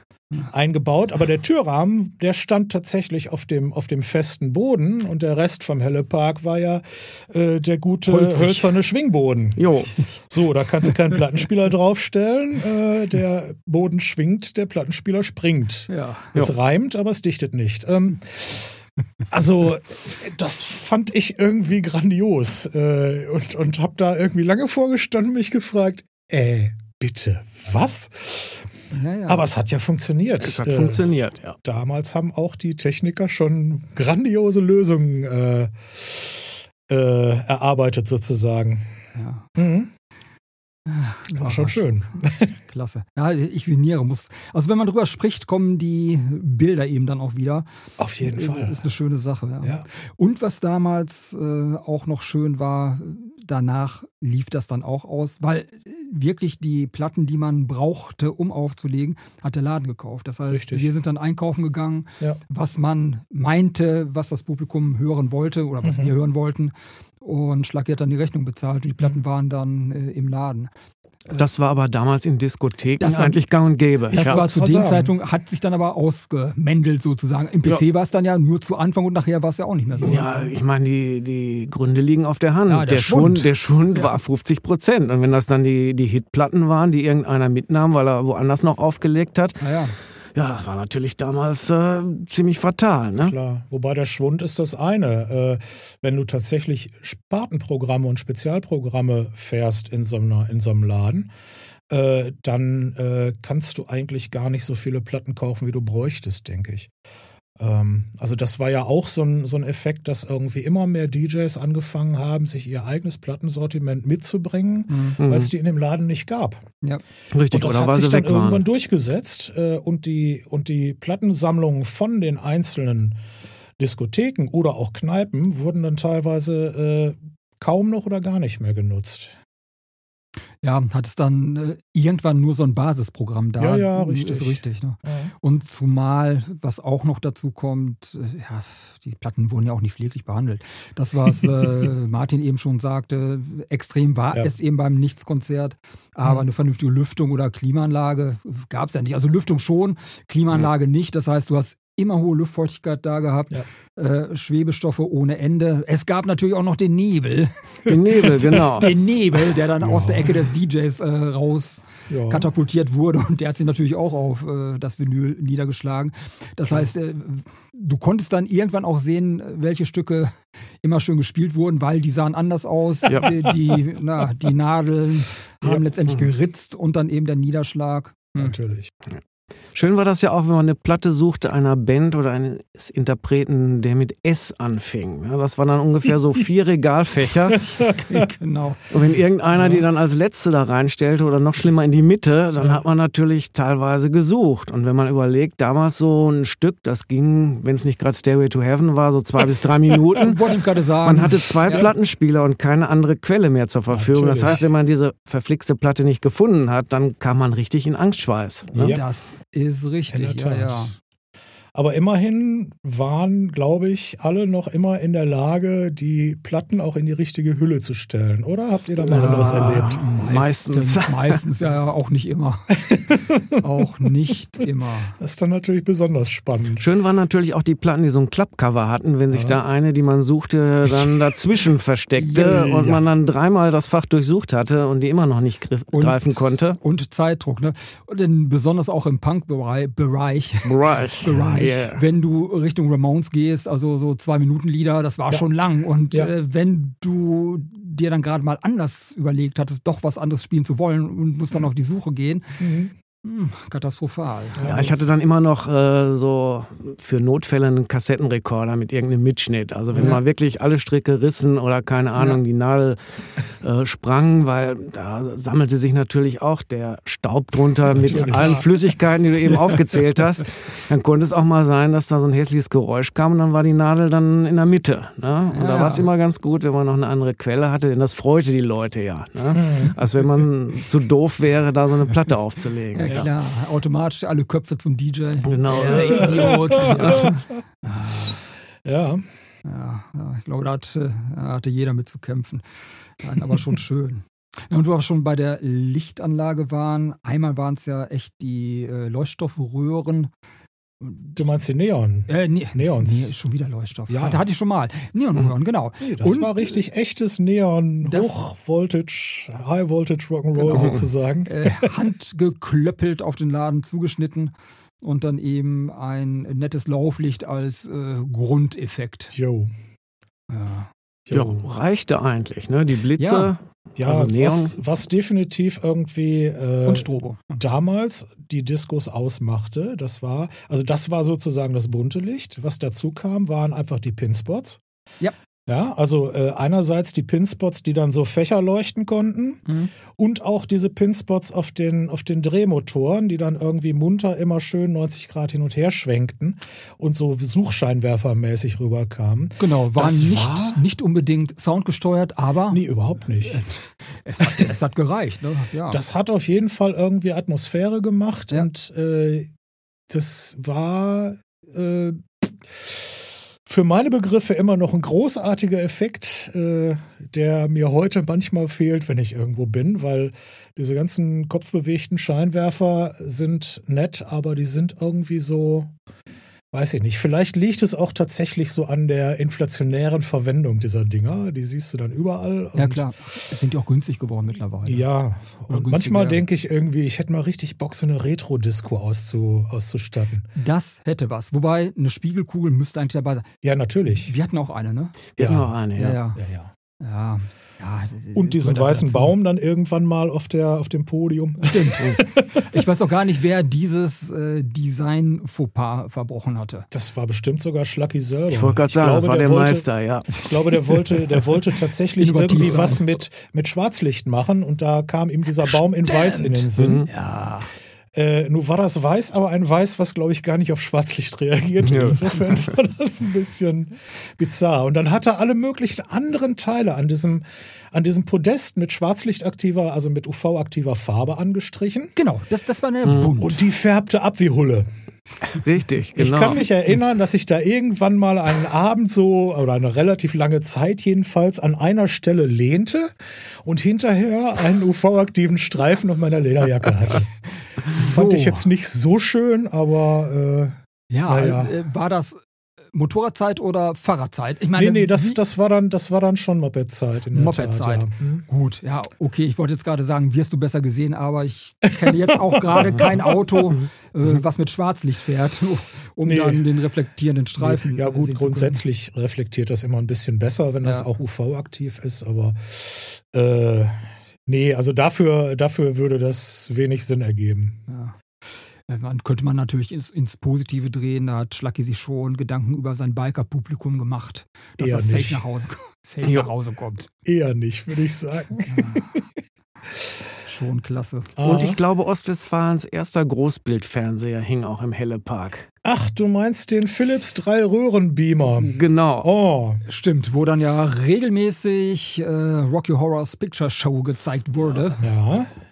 eingebaut, aber der Türrahmen, der stand tatsächlich auf dem, auf dem festen Boden und der Rest vom Hellepark war ja äh, der gute Holzig. hölzerne Schwingboden. Jo, So, da kannst du keinen Plattenspieler draufstellen, äh, der Boden schwingt, der Plattenspieler springt. Ja. Es reimt, aber es dichtet nicht. Ähm, Also, das fand ich irgendwie grandios äh, und, und habe da irgendwie lange vorgestanden, mich gefragt, äh, bitte, was? Ja, ja. Aber es hat ja funktioniert. Es hat äh, funktioniert, ja. Damals haben auch die Techniker schon grandiose Lösungen äh, äh, erarbeitet, sozusagen. Ja. Mhm. War schon schön. Klasse. Ja, ich signiere. Muss, also wenn man drüber spricht, kommen die Bilder eben dann auch wieder. Auf jeden ist, Fall. Ist eine schöne Sache. Ja. ja. Und was damals äh, auch noch schön war, danach lief das dann auch aus, weil wirklich die Platten, die man brauchte, um aufzulegen, hat der Laden gekauft. Das heißt, Richtig. wir sind dann einkaufen gegangen, ja. was man meinte, was das Publikum hören wollte oder was mhm. wir hören wollten. Und Schlag hat dann die Rechnung bezahlt und die Platten mhm. waren dann äh, im Laden. Das war aber damals in Diskotheken das eigentlich gang und gäbe. Das war zu dem Zeitpunkt, hat sich dann aber ausgemändelt sozusagen. Im PC ja. war es dann ja nur zu Anfang und nachher war es ja auch nicht mehr so. Ja, ich meine, die, die Gründe liegen auf der Hand. Ja, der, der, Schwund, der Schwund ja. war 50 Prozent. Und wenn das dann die, die Hitplatten waren, die irgendeiner mitnahm, weil er woanders noch aufgelegt hat, ja. Ja, das war natürlich damals äh, ziemlich fatal. Ne? Klar, wobei der Schwund ist das eine. Äh, wenn du tatsächlich Spartenprogramme und Spezialprogramme fährst in so, einer, in so einem Laden, äh, dann äh, kannst du eigentlich gar nicht so viele Platten kaufen, wie du bräuchtest, denke ich. Ähm, also das war ja auch so ein, so ein Effekt, dass irgendwie immer mehr DJs angefangen haben, sich ihr eigenes Plattensortiment mitzubringen, mhm. weil es die in dem Laden nicht gab. Ja. Richtig, und das hat sich dann irgendwann waren. durchgesetzt äh, und, die, und die Plattensammlungen von den einzelnen Diskotheken oder auch Kneipen wurden dann teilweise äh, kaum noch oder gar nicht mehr genutzt. Ja, hat es dann äh, irgendwann nur so ein Basisprogramm da. Ja, ja, richtig. Ist richtig. Ne? Ja. Und zumal, was auch noch dazu kommt, äh, ja, die Platten wurden ja auch nicht pfleglich behandelt. Das, was äh, Martin eben schon sagte, extrem war ja. es eben beim Nichtskonzert. Aber mhm. eine vernünftige Lüftung oder Klimaanlage gab es ja nicht. Also Lüftung schon, Klimaanlage mhm. nicht. Das heißt, du hast immer hohe Luftfeuchtigkeit da gehabt, ja. äh, Schwebestoffe ohne Ende. Es gab natürlich auch noch den Nebel. Den Nebel, genau. den Nebel, der dann ja. aus der Ecke des DJs äh, raus ja. katapultiert wurde und der hat sich natürlich auch auf äh, das Vinyl niedergeschlagen. Das heißt, äh, du konntest dann irgendwann auch sehen, welche Stücke immer schön gespielt wurden, weil die sahen anders aus. Die, die, na, die Nadeln haben letztendlich geritzt und dann eben der Niederschlag. Hm. Natürlich. Schön war das ja auch, wenn man eine Platte suchte einer Band oder eines Interpreten, der mit S anfing. Ja, das waren dann ungefähr so vier Regalfächer. genau. Und wenn irgendeiner ja. die dann als letzte da reinstellte oder noch schlimmer in die Mitte, dann ja. hat man natürlich teilweise gesucht. Und wenn man überlegt, damals so ein Stück, das ging, wenn es nicht gerade Stairway to Heaven war, so zwei bis drei Minuten. Wollte ich gerade sagen. Man hatte zwei Plattenspieler und keine andere Quelle mehr zur Verfügung. Natürlich. Das heißt, wenn man diese verflixte Platte nicht gefunden hat, dann kam man richtig in Angstschweiß. Ne? Das ist richtig, ja, ja. Aber immerhin waren, glaube ich, alle noch immer in der Lage, die Platten auch in die richtige Hülle zu stellen, oder? Habt ihr da mal ja, anderes erlebt? Meistens. Meistens, ja, auch nicht immer. auch nicht immer. Das ist dann natürlich besonders spannend. Schön waren natürlich auch die Platten, die so ein Klappcover hatten, wenn sich ja. da eine, die man suchte, dann dazwischen versteckte ja, und man dann dreimal das Fach durchsucht hatte und die immer noch nicht und, greifen konnte. Und Zeitdruck, ne? Und denn besonders auch im Punk-Bereich. Bereich. Bereich. Bereich yeah. wenn du Richtung Ramones gehst, also so zwei Minuten Lieder, das war ja. schon lang. Und ja. äh, wenn du dir dann gerade mal anders überlegt hattest, doch was anderes spielen zu wollen und musst dann auf die Suche gehen, mhm. Hm, katastrophal. Ja, ich hatte dann immer noch äh, so für Notfälle einen Kassettenrekorder mit irgendeinem Mitschnitt. Also wenn ja. mal wirklich alle Stricke rissen oder keine Ahnung, ja. die Nadel äh, sprang, weil da sammelte sich natürlich auch der Staub drunter mit allen Flüssigkeiten, die du eben aufgezählt hast. Dann konnte es auch mal sein, dass da so ein hässliches Geräusch kam und dann war die Nadel dann in der Mitte. Ne? Und da war es immer ganz gut, wenn man noch eine andere Quelle hatte, denn das freute die Leute ja. Ne? Mhm. Als wenn man zu doof wäre, da so eine Platte aufzulegen ja, klar. Automatisch alle Köpfe zum DJ. Genau. Ja, Idiot. ja. ja. Ja, ich glaube, da hatte, hatte jeder mit zu kämpfen. Nein, aber schon schön. und wo wir schon bei der Lichtanlage waren, einmal waren es ja echt die äh, Leuchtstoffröhren, Du meinst die Neon? Äh, ne Neons. Nee, schon wieder Leuchtstoff. Ja. Da hatte ich schon mal. Neon-Röhren, genau. Nee, das und, war richtig echtes Neon, Hochvoltage, High-Voltage Rock'n'Roll genau. sozusagen. Äh, handgeklöppelt auf den Laden zugeschnitten. und dann eben ein nettes Lauflicht als äh, Grundeffekt. Jo. Ja. Ja, reichte eigentlich, ne? Die Blitze. Ja. Ja, Also Neon. was, was definitiv irgendwie äh, Und Strobo. damals die Diskos ausmachte, das war, also das war sozusagen das bunte Licht. Was dazu kam, waren einfach die Pinspots. Ja. Ja, also äh, einerseits die Pinspots, die dann so Fächer leuchten konnten Mhm. und auch diese Pinspots auf den, auf den Drehmotoren, die dann irgendwie munter immer schön 90 Grad hin und her schwenkten und so suchscheinwerfermäßig rüberkamen. Genau, waren Das nicht, war- nicht unbedingt soundgesteuert, aber Nee, überhaupt nicht. es, hat, es hat gereicht. Ne? Ja. Das hat auf jeden Fall irgendwie Atmosphäre gemacht Ja. und äh, das war äh, für meine Begriffe immer noch ein großartiger Effekt, äh, der mir heute manchmal fehlt, wenn ich irgendwo bin, weil diese ganzen kopfbewegten Scheinwerfer sind nett, aber die sind irgendwie so, weiß ich nicht, vielleicht liegt es auch tatsächlich so an der inflationären Verwendung dieser Dinger. Die siehst du dann überall. ja klar, es sind ja auch günstig geworden mittlerweile. ja, Oder und manchmal denke ich irgendwie, ich hätte mal richtig Bock, so eine Retro-Disco auszu, auszustatten. Das hätte was. Wobei, eine Spiegelkugel müsste eigentlich dabei sein. Ja, natürlich. Wir hatten auch eine, ne? Wir hatten Ja. noch eine, ja. ja. Ja, ja. Ja, ja, Und diesen weißen. Baum dann irgendwann mal auf, der, auf dem Podium. Stimmt. ich weiß auch gar nicht, wer dieses äh, Design-Fauxpas verbrochen hatte. Das war bestimmt sogar Schlacky selber. Ich wollte gerade sagen, glaube, das war der, wollte, Meister, ja. Ich glaube, der wollte, der wollte tatsächlich Innovativ irgendwie sein. was mit, mit Schwarzlicht machen und da kam ihm dieser Baum in Weiß in den Sinn. Ja. Äh, nun war das Weiß, aber ein Weiß, was glaube ich gar nicht auf Schwarzlicht reagiert. Ja. Insofern war das ein bisschen bizarr. Und dann hat er alle möglichen anderen Teile an diesem, an diesem Podest mit Schwarzlichtaktiver, also mit UV-aktiver Farbe angestrichen. Genau, das, das war eine Mhm. bunt. Und die färbte ab wie Hulle. Richtig, genau. Ich kann mich erinnern, dass ich da irgendwann mal einen Abend so, oder eine relativ lange Zeit jedenfalls, an einer Stelle lehnte und hinterher einen UV-aktiven Streifen auf meiner Lederjacke hatte. Fand ich jetzt nicht so schön, aber ja, naja. äh, war das Motorradzeit oder Fahrradzeit? Ich äh, meine, nee, nee, das, das, war dann, das war dann schon Moped-Zeit. in der Moped-Zeit. Ja. Hm. Gut, ja, okay, ich wollte jetzt gerade sagen, wirst du besser gesehen, aber ich kenne jetzt auch gerade kein Auto, äh, was mit Schwarzlicht fährt, um Nee. dann den reflektierenden Streifen Ja äh, gut, grundsätzlich reflektiert das immer ein bisschen besser, wenn das Ja. auch UV-aktiv ist, aber äh, nee, also dafür, dafür würde das wenig Sinn ergeben. Ja. Äh, Man könnte man natürlich ins, ins Positive drehen, da hat Schlacki sich schon Gedanken über sein Biker-Publikum gemacht, dass Eher das safe nach Hause, safe nach Hause kommt. Eher nicht, würde ich sagen. Schon klasse. Und Ah. ich glaube, Ostwestfalens erster Großbildfernseher hing auch im Hellepark. Ach, du meinst den Philips Drei-Röhren-Beamer. Genau. Oh, Stimmt, wo dann ja regelmäßig äh, Rocky Horrors Picture Show gezeigt wurde, ja.